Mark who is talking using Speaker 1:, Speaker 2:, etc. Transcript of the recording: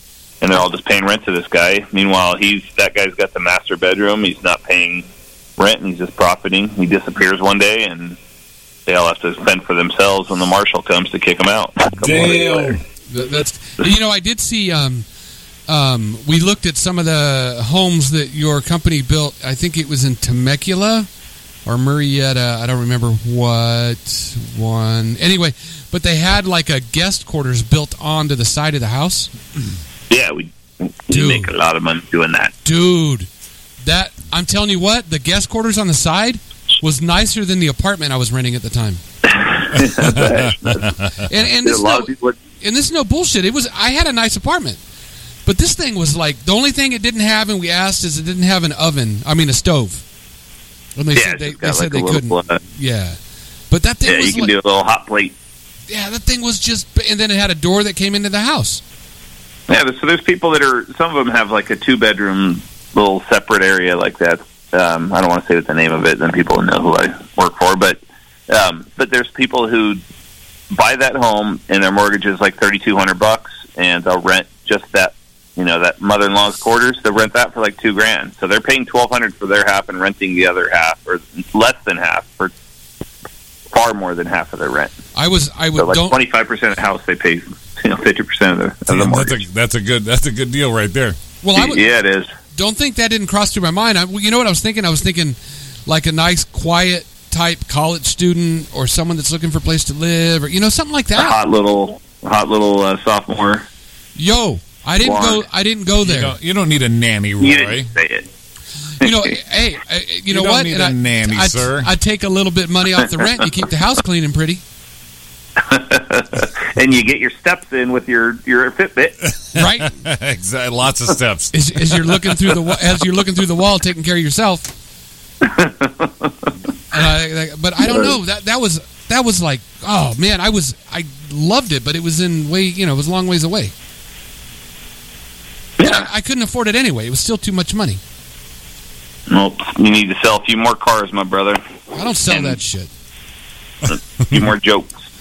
Speaker 1: And they're all just paying rent to this guy. Meanwhile, he's that guy's got the master bedroom. He's not paying rent and he's just profiting. He disappears one day and they all have to fend for themselves when the marshal comes to kick him out. A couple of days later.
Speaker 2: That- That's you know I did see. Um, um, we looked at some of the homes that your company built. I think it was in Temecula or Murrieta. I don't remember what one. Anyway, but they had like a guest quarters built onto the side of the house.
Speaker 1: Yeah, we, we
Speaker 2: Dude.
Speaker 1: make a lot of money doing that.
Speaker 2: Dude, that I'm telling you what, the guest quarters on the side was nicer than the apartment I was renting at the time. and and this
Speaker 1: Dude, a
Speaker 2: is
Speaker 1: lot
Speaker 2: no,
Speaker 1: of people
Speaker 2: and this is no bullshit. It was I had a nice apartment, but this thing was like the only thing it didn't have, and we asked is it didn't have an oven. I mean a stove. And they
Speaker 1: yeah,
Speaker 2: said they,
Speaker 1: it's
Speaker 2: they
Speaker 1: got
Speaker 2: said
Speaker 1: like a
Speaker 2: they couldn't.
Speaker 1: little, uh,
Speaker 2: Yeah, but that thing
Speaker 1: yeah, you
Speaker 2: was
Speaker 1: can
Speaker 2: like,
Speaker 1: do a little hot plate.
Speaker 2: yeah, that thing was just. And then it had a door that came into the house.
Speaker 1: Yeah, so there's people that are some of them have like a two bedroom little separate area like that. Um, I don't want to say what the name of it, then people will know who I work for. But um, but there's people who buy that home and their mortgage is like thirty two hundred bucks, and they'll rent just that you know that mother in law's quarters. They'll rent that for like two grand, so they're paying twelve hundred for their half and renting the other half or less than half for far more than half of their rent.
Speaker 2: I was I would
Speaker 1: So like
Speaker 2: don't
Speaker 1: twenty five percent of the house they pay you know fifty percent of the, of the
Speaker 3: Damn,
Speaker 1: mortgage.
Speaker 3: that's a that's a good that's a good deal right there.
Speaker 2: well I would,
Speaker 1: yeah, it is.
Speaker 2: don't think that didn't cross through my mind. I, well, you know what I was thinking? I was thinking like a nice quiet type college student or someone that's looking for a place to live or you know something like
Speaker 1: a
Speaker 2: that.
Speaker 1: hot little hot little uh, sophomore.
Speaker 2: Yo, I didn't go
Speaker 1: Blonde.
Speaker 2: I didn't go
Speaker 3: You
Speaker 2: there.
Speaker 3: don't, you don't need a nanny, Roy.
Speaker 1: You didn't say it.
Speaker 2: you know, hey, I- you, know
Speaker 3: don't
Speaker 2: what?
Speaker 3: need
Speaker 2: And
Speaker 3: a
Speaker 2: I-
Speaker 3: nanny,
Speaker 2: I,
Speaker 3: sir.
Speaker 2: I take a little bit money off the rent. You keep the house clean and pretty,
Speaker 1: and you get your steps in with your your Fitbit.
Speaker 2: right?
Speaker 3: exactly. Lots of steps.
Speaker 2: as, as you're looking through the wa- as you're looking through the wall, taking care of yourself. and I, I- but I don't know that that was that was like oh man, I was I loved it, but it was in way you know it was a long ways away.
Speaker 1: Yeah.
Speaker 2: I couldn't afford it anyway. It was still too much money.
Speaker 1: Well, you need to sell a few more cars, my brother.
Speaker 2: I don't sell
Speaker 1: And-
Speaker 2: that shit.
Speaker 1: A few more jokes.